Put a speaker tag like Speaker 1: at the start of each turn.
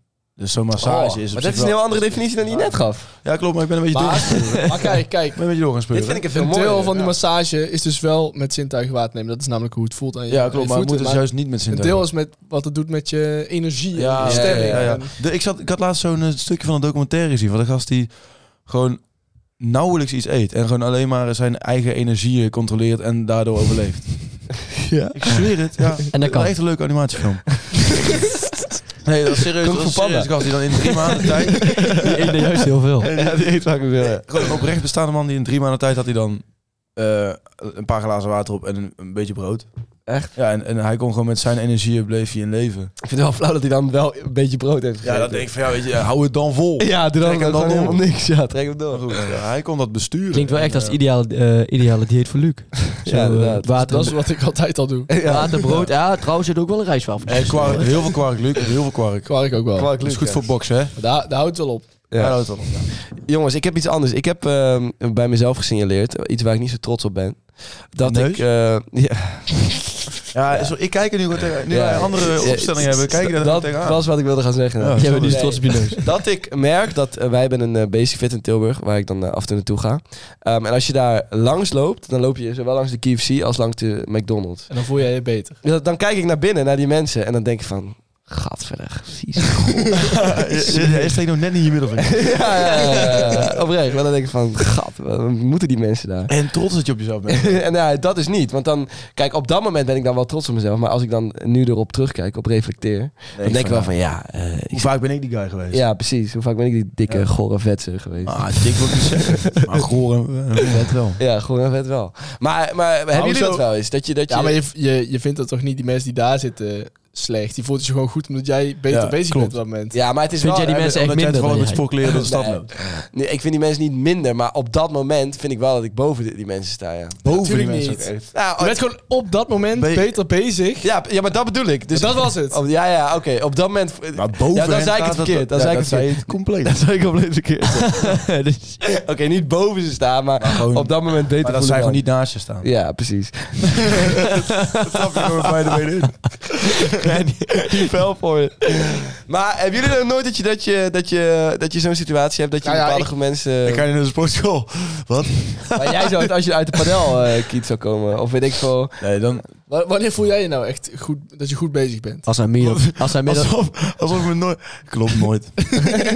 Speaker 1: Dus zo'n massage
Speaker 2: Oh,
Speaker 1: is op
Speaker 2: Maar
Speaker 1: zich
Speaker 2: dat is een
Speaker 1: wel-
Speaker 2: heel andere definitie dan die je net gaf.
Speaker 1: Ja, klopt, maar ik ben een beetje door.
Speaker 3: Maar, maar kijk, kijk.
Speaker 1: Ik ben een beetje door gaan speuren.
Speaker 2: Dit vind ik een veel
Speaker 3: Een
Speaker 2: mooier.
Speaker 3: deel van die
Speaker 2: Ja.
Speaker 3: massage is dus wel met zintuigen waar te nemen. Dat is namelijk hoe het voelt aan je
Speaker 1: Ja, klopt, maar
Speaker 3: je
Speaker 1: het moet
Speaker 3: voeten.
Speaker 1: dus juist niet met
Speaker 3: een
Speaker 1: zintuigen.
Speaker 3: deel is met wat het doet met je energie en
Speaker 1: Ja,
Speaker 3: je
Speaker 2: ja,
Speaker 3: stemming.
Speaker 2: ja,
Speaker 1: ja.
Speaker 3: En-
Speaker 1: De- ik, zat, ik had laatst zo'n eh, stukje van een documentaire gezien van een gast die gewoon nauwelijks iets eet en gewoon alleen maar zijn eigen energieën controleert en daardoor overleeft.
Speaker 2: Ja.
Speaker 1: Ik zweer het. Ja.
Speaker 4: En dat kan.
Speaker 1: Echt een leuke animatiefilm. nee, dat is serieus.
Speaker 2: Kung
Speaker 1: Dat is
Speaker 2: Fu Panda.
Speaker 1: serieus. gast die dan in drie maanden tijd
Speaker 4: Die ene juist heel veel.
Speaker 2: Ja, die eet vaak wel. ja.
Speaker 1: gewoon een oprecht bestaande man die in drie maanden tijd had hij dan eh, een paar glazen water op en een, een beetje brood.
Speaker 2: Echt?
Speaker 1: Ja, en, en hij kon gewoon met zijn energieën bleef hij in leven.
Speaker 2: Ik vind het wel flauw dat hij dan wel een beetje brood heeft gegeten.
Speaker 1: ik van ja, weet je, eh, hou het dan vol.
Speaker 2: Ja, doe
Speaker 1: Trek hem
Speaker 2: dan, dan
Speaker 1: dan door.
Speaker 2: helemaal niks. Ja, trek hem door.
Speaker 1: Maar goed, ja, hij kon dat besturen.
Speaker 4: Klinkt wel echt als
Speaker 1: En,
Speaker 4: het ideale, eh, ideale dieet voor Luc. Zo, eh,
Speaker 2: inderdaad.
Speaker 4: water,
Speaker 3: Dat is wat ik altijd al doe.
Speaker 4: water, brood. Ja, trouwens zit ook wel een rijstwafel.
Speaker 1: eh, eh, kwark, heel veel kwark, Luc. Heel veel kwark.
Speaker 3: Kwark ook wel.
Speaker 2: Kwark
Speaker 1: Dat is
Speaker 2: Lucas.
Speaker 1: goed voor boksen, hè?
Speaker 3: Maar Daar, daar houdt het wel op.
Speaker 1: Hij
Speaker 2: Ja.
Speaker 1: houdt het op.
Speaker 2: Jongens, ik heb iets anders. Ik heb ehm, bij mezelf gesignaleerd, iets waar ik niet zo trots op ben. Dat
Speaker 1: Neus?
Speaker 2: ik... eh, ja,
Speaker 1: Ja, zo, ik kijk er nu gewoon tegen. Nu
Speaker 2: Ja.
Speaker 1: wij een andere
Speaker 2: Ja,
Speaker 1: opstelling hebben, kijk ik er
Speaker 2: Dat
Speaker 1: gewoon tegenaan.
Speaker 2: was wat ik wilde gaan zeggen.
Speaker 1: Ja,
Speaker 2: Nou,
Speaker 1: sorry.
Speaker 4: Jij bent nu zo trots op je neus.
Speaker 2: dat ik merk dat eh, wij hebben een eh, basic fit in Tilburg, waar ik dan eh, af en toe naartoe ga. Ehm, en als je daar langs loopt, dan loop je zowel langs de KFC als langs de McDonald's.
Speaker 3: En dan voel jij je beter.
Speaker 2: Ja, Dan kijk ik naar binnen, naar die mensen, en dan denk ik van, gadverdig.
Speaker 1: Hij steekt nog net niet in je middelvinger.
Speaker 2: ja, ja, ja, ja, ja. oprecht. Maar dan denk ik van, gat, wat moeten die mensen daar?
Speaker 1: En trots dat je op jezelf bent.
Speaker 2: en ja, dat is niet. Want dan, kijk, op dat moment ben ik dan wel trots op mezelf. Maar als ik dan nu erop terugkijk, op reflecteer, dan denk ik wel van, ja, eh, ik-
Speaker 1: Hoe vaak ben ik die guy geweest?
Speaker 2: ja, precies. Hoe vaak ben ik die dikke,
Speaker 1: Ja.
Speaker 2: gore vetser geweest?
Speaker 1: Ah, dik wil ik niet zeggen. Maar goor en en vet wel.
Speaker 2: Ja, gewoon en vet wel. Maar, maar hebben jullie
Speaker 3: hoezo?
Speaker 2: dat wel eens? Dat je, dat je...
Speaker 3: Ja, maar je, je, je vindt dat toch niet die mensen die daar zitten slecht. Die voelt het je gewoon goed omdat jij beter
Speaker 1: Ja,
Speaker 3: bezig
Speaker 1: klopt.
Speaker 3: bent op dat moment.
Speaker 2: Ja, maar het is
Speaker 4: Vind
Speaker 2: wel...
Speaker 4: jij die mensen echt
Speaker 1: Omdat jij
Speaker 4: minder dan
Speaker 1: toevallig met
Speaker 4: jij?
Speaker 1: sportkleren door de stad
Speaker 2: Nee.
Speaker 1: loopt.
Speaker 2: Nee, ik vind die mensen niet minder, maar op dat moment vind ik wel dat ik boven die, die mensen sta, ja.
Speaker 1: Boven die
Speaker 3: Natuurlijk
Speaker 1: mensen. ook
Speaker 3: niet.
Speaker 1: echt.
Speaker 2: Nou,
Speaker 3: Je bent gewoon op dat moment
Speaker 1: Ben je-
Speaker 3: beter bezig.
Speaker 2: ja, ja, maar dat bedoel ik. Dus
Speaker 3: Dus dat was het.
Speaker 1: Oh.
Speaker 2: Op- ja, ja, oké. Op dat moment...
Speaker 1: Maar boven
Speaker 2: Ja, dan
Speaker 1: hen
Speaker 2: zei ik het
Speaker 1: staat dat-
Speaker 2: verkeerd. Dan
Speaker 1: ja,
Speaker 2: zei ik
Speaker 1: dat
Speaker 2: het verkeerd.
Speaker 1: het compleet.
Speaker 2: zei ik compleet verkeerd.
Speaker 4: Dus-
Speaker 2: Oké, niet boven ze staan, maar,
Speaker 1: gewoon-
Speaker 2: op dat moment beter
Speaker 1: Maar dat
Speaker 2: voelen dan.
Speaker 1: zij gewoon niet naast je staan.
Speaker 2: Ja, precies.
Speaker 1: Dat snap je gewoon bij de benen in.
Speaker 2: Die fel voor je. Maar hebben jullie dan nooit dat je, dat je, dat je, dat je zo'n situatie hebt dat je
Speaker 3: Nou ja,
Speaker 2: bepaalde
Speaker 3: ik-
Speaker 2: groep mensen...
Speaker 1: Dan ga je naar de sportschool. Wat?
Speaker 2: Maar jij zou het als je uit de padel eh kiet zou komen. Of weet ik veel.
Speaker 1: Nee, dan...
Speaker 3: Wa- Wanneer voel jij je nou echt goed, dat je goed bezig bent?
Speaker 4: Als hij meer dan, als hij meer dan,
Speaker 1: Alsof, alsof ik me nooit... Klopt nooit.